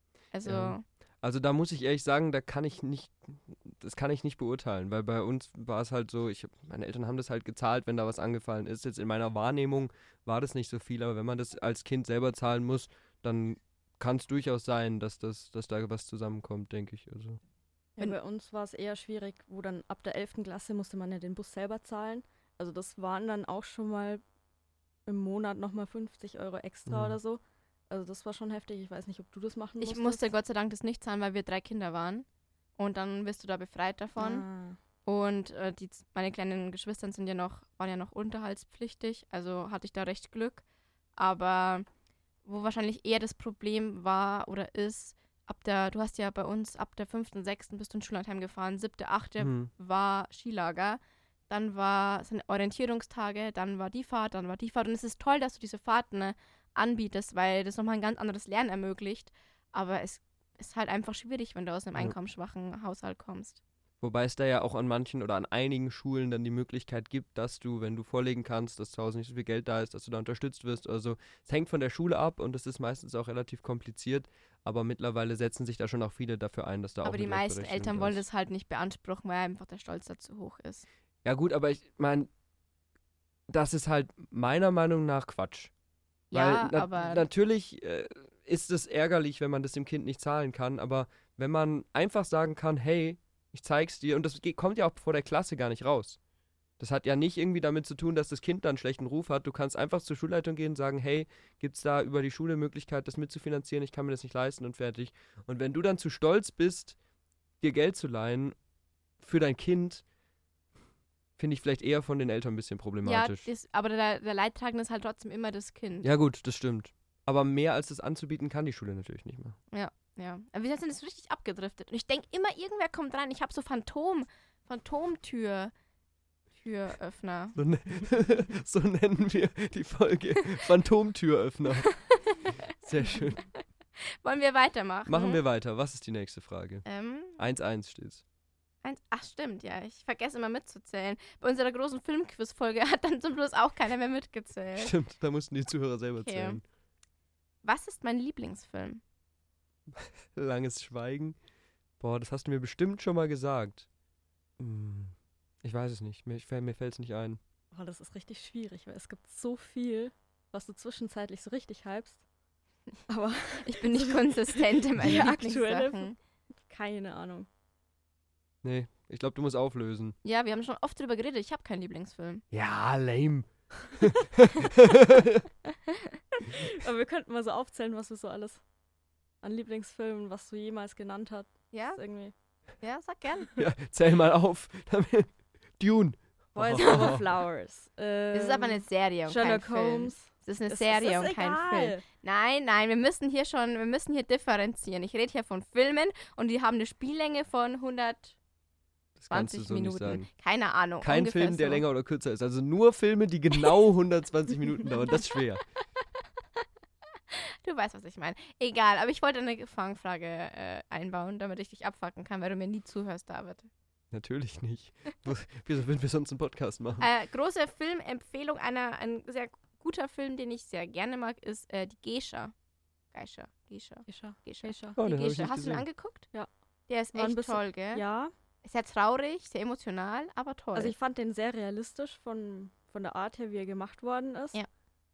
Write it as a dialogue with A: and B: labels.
A: Also,
B: Ja. Also da muss ich ehrlich sagen, da kann ich nicht, das kann ich nicht beurteilen, weil bei uns war es halt so, ich, hab- meine Eltern haben das halt gezahlt, wenn da was angefallen ist. Jetzt in meiner Wahrnehmung war das nicht so viel, aber wenn man das als Kind selber zahlen muss, dann kann es durchaus sein, dass das, dass da was zusammenkommt, denke ich. Also.
C: Ja,
A: Wenn-
C: bei uns war es eher schwierig, wo dann ab der 11. Klasse musste man ja den Bus selber zahlen. Also das waren dann auch schon mal im Monat nochmal 50 Euro extra
B: Mhm.
C: oder so. Also das war schon heftig. Ich weiß nicht, ob du das machen
A: Ich
C: musstest.
A: musste Gott sei Dank das nicht zahlen, weil wir drei Kinder waren. Und dann bist du da befreit davon.
C: Ah.
A: Und äh, die, z- meine kleinen Geschwister sind ja noch, waren ja noch unterhaltspflichtig. Also hatte ich da recht Glück. Aber wo wahrscheinlich eher das Problem war oder ist, ab der, du hast ja bei uns ab der fünften, sechsten bist du ins Schullandheim gefahren, siebte, achte
B: Mhm.
A: war Skilager, dann war sind Orientierungstage, dann war die Fahrt, dann war die Fahrt. Und es ist toll, dass du diese Fahrten ne, anbietest, weil das nochmal ein ganz anderes Lernen ermöglicht. Aber es ist halt einfach schwierig, wenn du aus einem
B: Ja.
A: einkommensschwachen Haushalt kommst.
B: Wobei es da ja auch an manchen oder an einigen Schulen dann die Möglichkeit gibt, dass du, wenn du vorlegen kannst, dass zu Hause nicht so viel Geld da ist, dass du da unterstützt wirst. Also es hängt von der Schule ab und es ist meistens auch relativ kompliziert, aber mittlerweile setzen sich da schon auch viele dafür ein, dass da auch
A: Aber die
B: mit euch
A: meisten
B: berechnet
A: Eltern
B: wird.
A: wollen das halt nicht beanspruchen, weil einfach der Stolz dazu hoch ist.
B: Ja gut, aber ich meine, das ist halt meiner Meinung nach Quatsch.
A: Ja,
B: Weil na-
A: aber
B: natürlich äh, ist es ärgerlich, wenn man das dem Kind nicht zahlen kann, aber wenn man einfach sagen kann, hey, ich zeig's dir, und das ge- kommt ja auch vor der Klasse gar nicht raus. Das hat ja nicht irgendwie damit zu tun, dass das Kind dann einen schlechten Ruf hat. Du kannst einfach zur Schulleitung gehen und sagen, hey, gibt's da über die Schule Möglichkeit, das mitzufinanzieren? Ich kann mir das nicht leisten und fertig. Und wenn du dann zu stolz bist, dir Geld zu leihen für dein Kind, finde ich vielleicht eher von den Eltern ein bisschen
A: ja,
B: problematisch.
A: das, aber der, der Leidtragende ist halt trotzdem immer das Kind.
B: Ja, gut, das stimmt. Aber mehr als das anzubieten kann die Schule natürlich nicht mehr.
A: Ja. Aber wir sind jetzt richtig abgedriftet. Und ich denke immer, irgendwer kommt rein. Ich habe so Phantom, Phantomtür, Türöffner.
B: So, ne so nennen wir die Folge Phantomtüröffner. Sehr schön.
A: Wollen wir weitermachen?
B: Machen wir weiter. Was ist die nächste Frage?
A: Ähm,
B: 1-1 steht's.
A: eins, ach, stimmt, ja. Ich vergesse immer mitzuzählen. Bei unserer großen Filmquiz-Folge hat dann zum Schluss auch keiner mehr mitgezählt.
B: Stimmt, da mussten die Zuhörer selber
A: Äh? Okay.
B: zählen.
A: Was ist mein Lieblingsfilm?
B: Langes Schweigen. Boah, das hast du mir bestimmt schon mal gesagt. Hm, Ich weiß es nicht. Mir, fäll- mir fällt es nicht ein.
C: Oh, das ist richtig schwierig, weil es gibt so viel, was du zwischenzeitlich so richtig hypst. Aber
A: Ich bin nicht konsistent in meinen
C: Die aktuelle-
A: Lieblingssachen.
C: keine Ahnung.
B: Nee, ich glaube, du musst auflösen.
A: Ja, wir haben schon oft drüber geredet. Ich habe keinen Lieblingsfilm.
B: Ja, lame.
C: Aber wir könnten mal so aufzählen, was wir so alles an Lieblingsfilmen, was du jemals genannt hast.
A: Ja,
C: ist Irgendwie.
A: ja, sag
C: Ähm,
A: gern.
B: ja, zähl mal auf. damit- Dune.
C: Boys Over Flowers. Ähm,
A: Das ist aber eine Serie und
C: Sherlock
A: kein Film.
C: Holmes.
A: Das ist eine
C: Es-
A: Serie
C: es ist
A: und kein
C: egal.
A: Film. Nein, nein, wir müssen hier schon, wir müssen hier differenzieren. Ich rede hier von Filmen und die haben eine Spiellänge von 120
B: Das kannst du so nicht
A: Minuten.
B: sagen.
A: Keine Ahnung.
B: Kein
A: ungefähr
B: Film, der
A: so.
B: länger oder kürzer ist. Also nur Filme, die genau 120 Minuten dauern. Das ist schwer.
A: Du weißt, was ich meine. Egal, aber ich wollte eine Fangfrage äh, einbauen, damit ich dich abfacken kann, weil du mir nie zuhörst, David.
B: Natürlich nicht. Wo- Wieso würden wir sonst einen Podcast machen?
A: Äh, große Filmempfehlung, einer, ein sehr guter Film, den ich sehr gerne mag, ist äh, die Geisha. Geisha, Geisha,
C: Isha.
A: Geisha.
C: Isha.
B: Oh,
A: die
B: den hab ich
A: Geisha.
B: nicht
A: Hast du ihn
B: gesehen.
A: angeguckt?
C: Ja.
A: Der ist
C: War ein
A: echt
C: bisschen-
A: toll, gell?
C: Ja,
A: Sehr traurig, sehr emotional, aber toll.
C: also ich fand den sehr realistisch von, von der Art her, wie er gemacht worden ist.
A: Ja.